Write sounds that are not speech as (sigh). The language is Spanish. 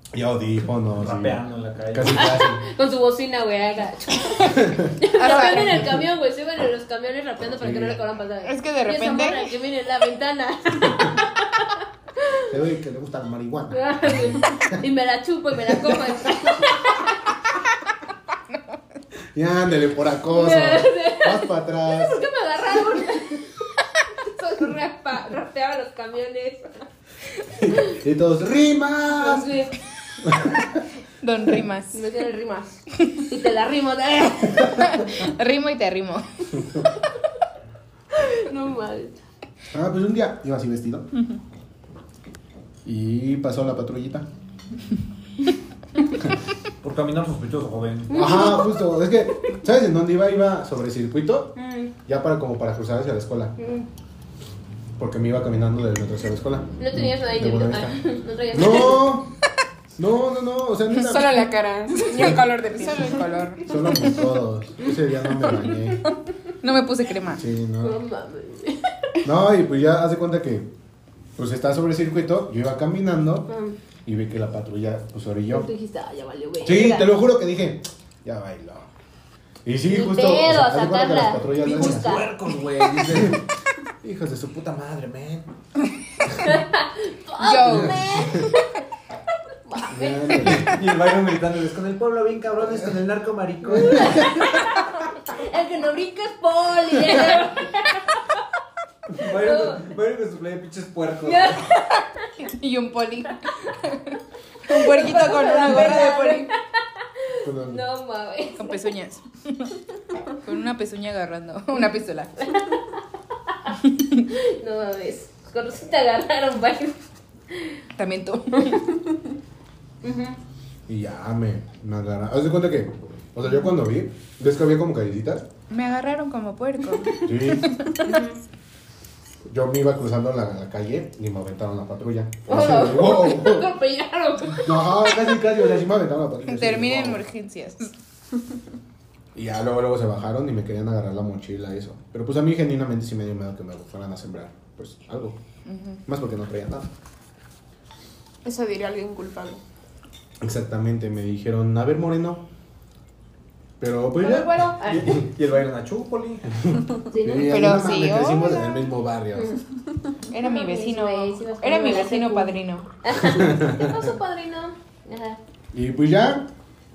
Y audífonos. y- Rapeando en la calle. Casi, casi. Con su bocina, güey, (laughs) acá. Rapeando en Hasta- el camión, güey. Se iban en los camiones rapeando para que no le cobran pasar. Es que de Y esa repente- morra que viene en la ventana. Te doy que le gusta la marihuana. (laughs) (laughs) y me la chupo y me la como. Y ándele por (laughs) acoso. Vas para atrás. ¿Por qué pues, me agarraron? (laughs) Solo rapa- rapeaba los camiones. Y todos, rimas. Entonces, Don Rimas. me tiene rimas. (laughs) Y te la rimo. ¿eh? Rimo y te rimo. No mal. Ah, pues un día iba así vestido. Y pasó la patrullita. (laughs) Por caminar sospechoso, joven. Ajá, justo. Es que, ¿sabes en dónde iba? Iba sobre circuito. Ya para como para cruzar hacia la escuela. Porque me iba caminando del metro hacia la escuela. No tenías nada De de Buena Ah, (laughs) Vista. No traías nada. No, no, no, no. O sea, neta, Solo la cara, ni el color de piel. Solo el color. Solo mis codos. Ese día no me bañé. No me puse crema. Sí, No no. mames. No, y pues ya hace cuenta que, pues está sobre circuito. Yo iba caminando y vi que la patrulla, pues orilló. Tú dijiste, ah, ya valió, güey. Sí, te lo juro que dije, ya bailó. Y sí, Ni justo. pedo, haz de cuenta que sacarla. las patrullas Pinches hacen así. Puercos, güey. dice. (laughs) Hijos de su puta madre, men. Yo. Ah. (laughs) Y el Byron gritándoles con el pueblo bien cabrones, con el narco maricón. El que no brinca es poli. Byron, con- Byron con su playa de pinches puercos. Y un poli. Un puerquito con una gorra de poli. No mames. Con pezuñas. Con una pezuña agarrando. Una pistola. No mames. Con razón te agarraron, güey. También tú. Y ya me, me agarra. Haz de cuenta que, o sea, yo cuando vi, ves que había como callecitas. Me agarraron como puerco. Sí. Yo me iba cruzando la, la calle y me aventaron la patrulla. Oh. (laughs) Así, wow. Atropellaron. No, casi, casi, o sea, sí me aventaron la patrulla. (laughs) así, Termina en wow. urgencias. Y ya luego, luego se bajaron y me querían agarrar la mochila y eso. Pero pues a mí genuinamente sí me dio miedo que me fueran a sembrar, pues, algo. Más porque no traía nada. Eso diría alguien culpable. Exactamente, me dijeron, a ver, Moreno. Pero pues A ver, ya. güero. Y, y el baile Nachúpoli. Sí, (laughs) ¿no? Y Pero no mames, sí, crecimos hola. en el mismo barrio. Era mi No mames, vecino. güey, sí nos Era comimos mi la vecino secu. padrino. ¿Qué pasó, padrino? Ajá. Y pues ya